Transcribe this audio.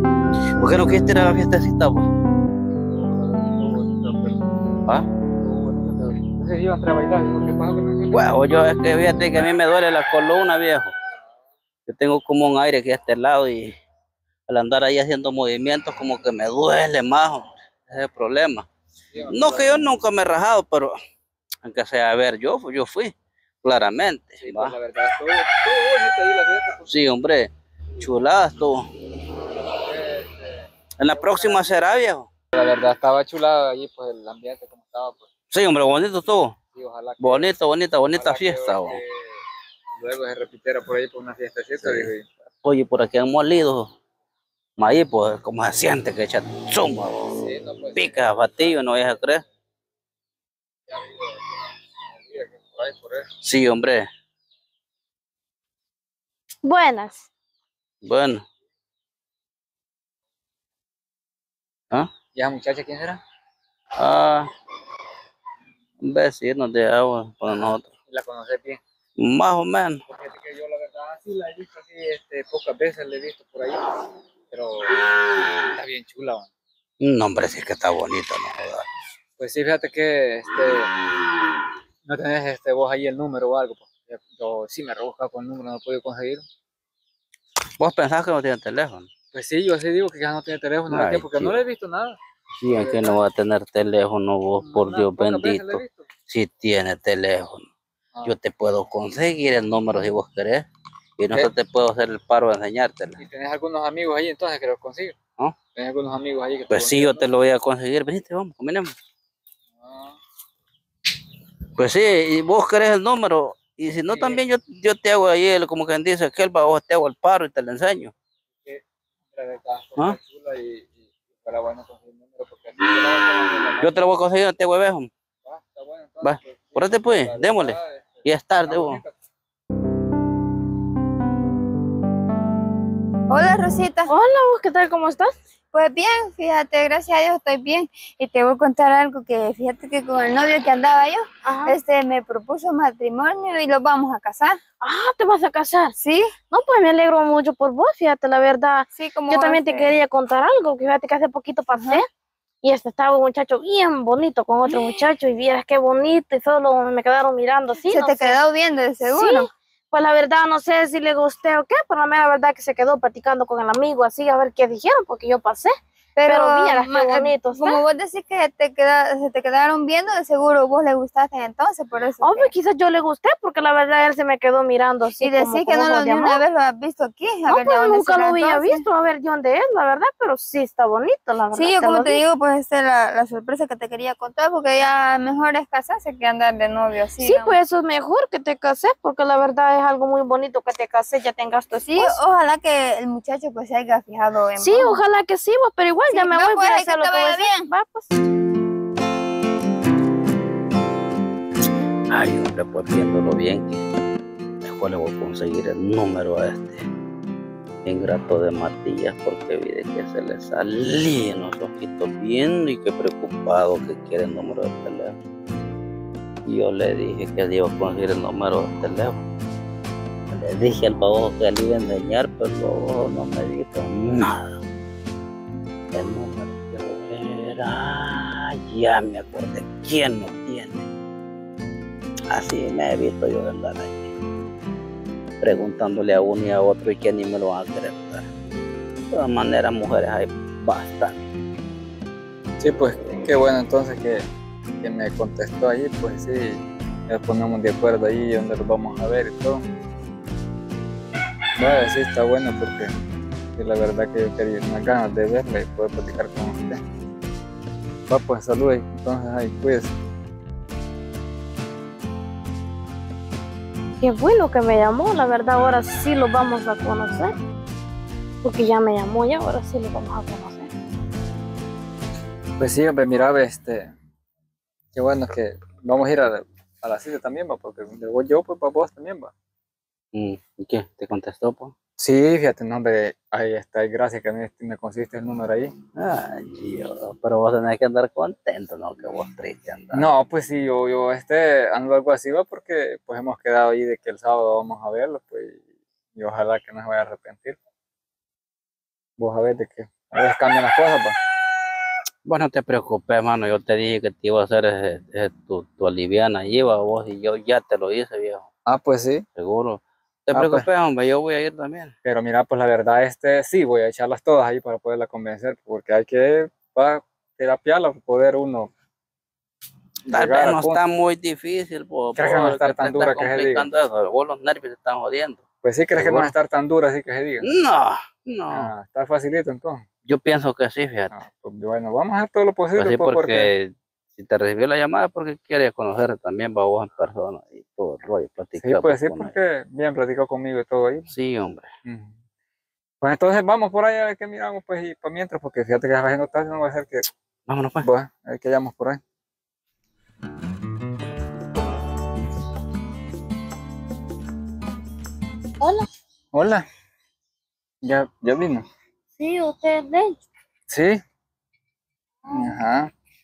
¿Por qué no quisiste ir a la fiestecita, vos? ¿Ah? Bueno, yo es que fíjate que a mí me duele la columna, viejo. Yo tengo como un aire aquí a este lado y al andar ahí haciendo movimientos como que me duele más, hombre. Ese es el problema. No que yo nunca me he rajado, pero aunque sea, a ver, yo, yo fui, claramente. Sí, pues la verdad, ahí la fiesta. Pues, Sí, hombre, chulada estuvo. En la próxima será, viejo. la verdad, estaba chulado allí, pues el ambiente como estaba, pues, Sí, hombre, bonito estuvo. sí, ojalá que, Bonito, bonita, bonita ojalá que- fiesta. que luego se repitiera por ahí por una fiestecita, Sí. Oye, por aquí han molido. Maíz, pues, como se siente que echa zumba, vos. sí, no, pues, pica, batillo, no vayas a creer. ya por ahí, por. Sí, hombre. Buenas. Bueno. ¿Ah? ¿Y esa muchacha quién será? Ah, un vecino de agua para nosotros. La conoces bien. Más o menos. Porque fíjate que yo la verdad sí la he visto así, este, pocas veces la he visto por ahí, pero está bien chula. man. No, hombre, sí que está bonito, no jodas. Pues sí, fíjate que este, no tenés este, vos ahí el número o algo. Pues. Yo- sí me he rebuscado con el número, no he podido conseguir. ¿Vos pensás que no tiene teléfono? Pues sí, yo sí digo que ya no tiene teléfono, porque no le he visto nada. Sí, es que no va a tener teléfono vos, por Dios bendito. Si tiene teléfono. Ah, Yo te puedo conseguir el número si vos querés. Y nosotros te puedo hacer el paro de enseñártela. ¿Y tenés algunos amigos ahí entonces que los consigo? ¿Ah? ¿Tenés algunos amigos ahí que Pues sí, yo te lo voy a conseguir. Venite, vamos, combinemos. no? Ah, Pues sí, y vos querés el número. Y si no, también yo, yo te hago ahí, el, como quien dice, que vos te hago el paro y te lo enseño. ¿Ah? y, y para bueno conseguir número porque así te Yo te lo voy a conseguir, no te huevejo. ¿va? Está bueno, entonces, Va, pues, sí, Pórate pues, la démosle. este, Y es tarde, vos. Hola Rosita, Hola, vos, ¿qué tal? ¿Cómo estás? Pues bien, fíjate, gracias a Dios estoy bien y te voy a contar algo que fíjate que con el novio que andaba yo, Ajá. este me propuso matrimonio y los vamos a casar, Ah, ¿te vas a casar? ¿sí? No, pues me alegro mucho por vos, fíjate, la verdad. Sí, como Yo también te quería contar algo, que fíjate que hace poquito pasé y este estaba un muchacho bien bonito con otro muchacho y vieras qué bonito y solo me quedaron mirando así. se no te sé. quedó viendo de seguro. Sí, pues la verdad no sé si le gusté o qué, pero la mera verdad que se quedó platicando con el amigo así a ver qué dijeron, porque yo pasé. Pero, Pero vieras qué eh, bonito. Como vos decís que te queda, se te quedaron viendo, de seguro vos le gustaste entonces, por eso. Hombre, que- quizás yo le gusté porque la verdad él se me quedó mirando así. y que no lo, ni una vez lo has visto aquí. A No, ver, ¿de pues nunca lo había entonces? visto, a ver de dónde es, la verdad, pero sí está bonito, la verdad. Sí, yo como te digo. pues esta es la, la sorpresa que te quería contar, porque ya mejor es casarse que andar de novio así. Sí, ¿no? pues eso es mejor que te cases, porque la verdad es algo muy bonito que te cases, ya tengas tu Sí, esposo. ojalá que el muchacho pues se haya fijado en Sí, vos. ojalá que sí, vos, pero igual ya Sí, me va, voy, voy pues, a ahí hacer que lo te que voy a vaya hacer. bien. Va, pues. Ay, hombre, pues viéndolo bien, que mejor le voy a conseguir el número a este ingrato de Matías, porque vi de que se le salían los ojitos viendo y que preocupado que quiere el número de teléfono. Y yo le dije que le iba a conseguir el número de teléfono. Le dije al baboso que le iba a enseñar, pero el baboso no me dijo nada. El número que era, ya me acordé, ¿quién no tiene? Así me he visto yo de andar ahí, preguntándole a uno y a otro y que ni me lo van a querer dar. De todas maneras, mujeres hay bastante. Sí, pues qué bueno entonces que, que me contestó ahí, pues sí, ya ponemos de acuerdo ahí donde los vamos a ver y todo. Vaya, sí, está bueno porque sí, la verdad que yo quería unas ganas de verla y poder platicar con usted. Va, pues salud, entonces ahí, cuídese. Qué bueno que me llamó, la verdad ahora sí lo vamos a conocer. Porque ya me llamó y ahora sí lo vamos a conocer. Pues sí, hombre, mira, este, qué bueno que vamos a ir a, la- a la cita también, va, porque donde voy yo, pues para vos también, va. Mm, ¿Y qué? ¿Te contestó, pues? Sí, fíjate, no, hombre, ahí está, gracias que me, me conseguiste el número ahí. Ay, Dios, pero vos tenés que andar contento, ¿no? Que vos triste andar. No, pues sí, yo, yo este, ando algo así, va, porque pues hemos quedado ahí de que el sábado vamos a verlo, pues, y ojalá que no se vaya a arrepentir. vos sabés de que a veces cambian las cosas, pues. Vos no te preocupes, mano. Yo te dije que te iba a hacer ese- ese tu, tu aliviana allí, va vos, y yo ya te lo hice, viejo. Ah, pues sí. Seguro. Te Ah, pues. preocupes, hombre. Yo voy a ir también. Pero mira, pues la verdad, este sí, voy a echarlas todas ahí para poderla convencer, porque hay que para terapiarla, para poder uno. Tal vez no está muy difícil, po, ¿Crees que no va a estar tan dura que se diga? eso. Vos los nervios te están jodiendo. Pues sí, crees que no va a estar tan dura así que se diga. No, no. Ah, está facilito entonces. Yo pienso que sí, fíjate. Ah, pues bueno, vamos a hacer todo lo posible, Pues sí, pues, porque porque si te recibió la llamada, porque quieres conocer también, va vos en persona y todo el rollo, platicar. sí, pues sí, porque bien platicó conmigo y todo ahí. Sí, hombre. Pues entonces vamos por ahí a ver qué miramos, pues, y para mientras, porque fíjate que haciendo tarde no va a ser que, Vámonos, pues. bueno, a ver qué hallamos por ahí. Hola. Hola. Ya, ya vino. Sí, usted es Len. Sí. Ajá.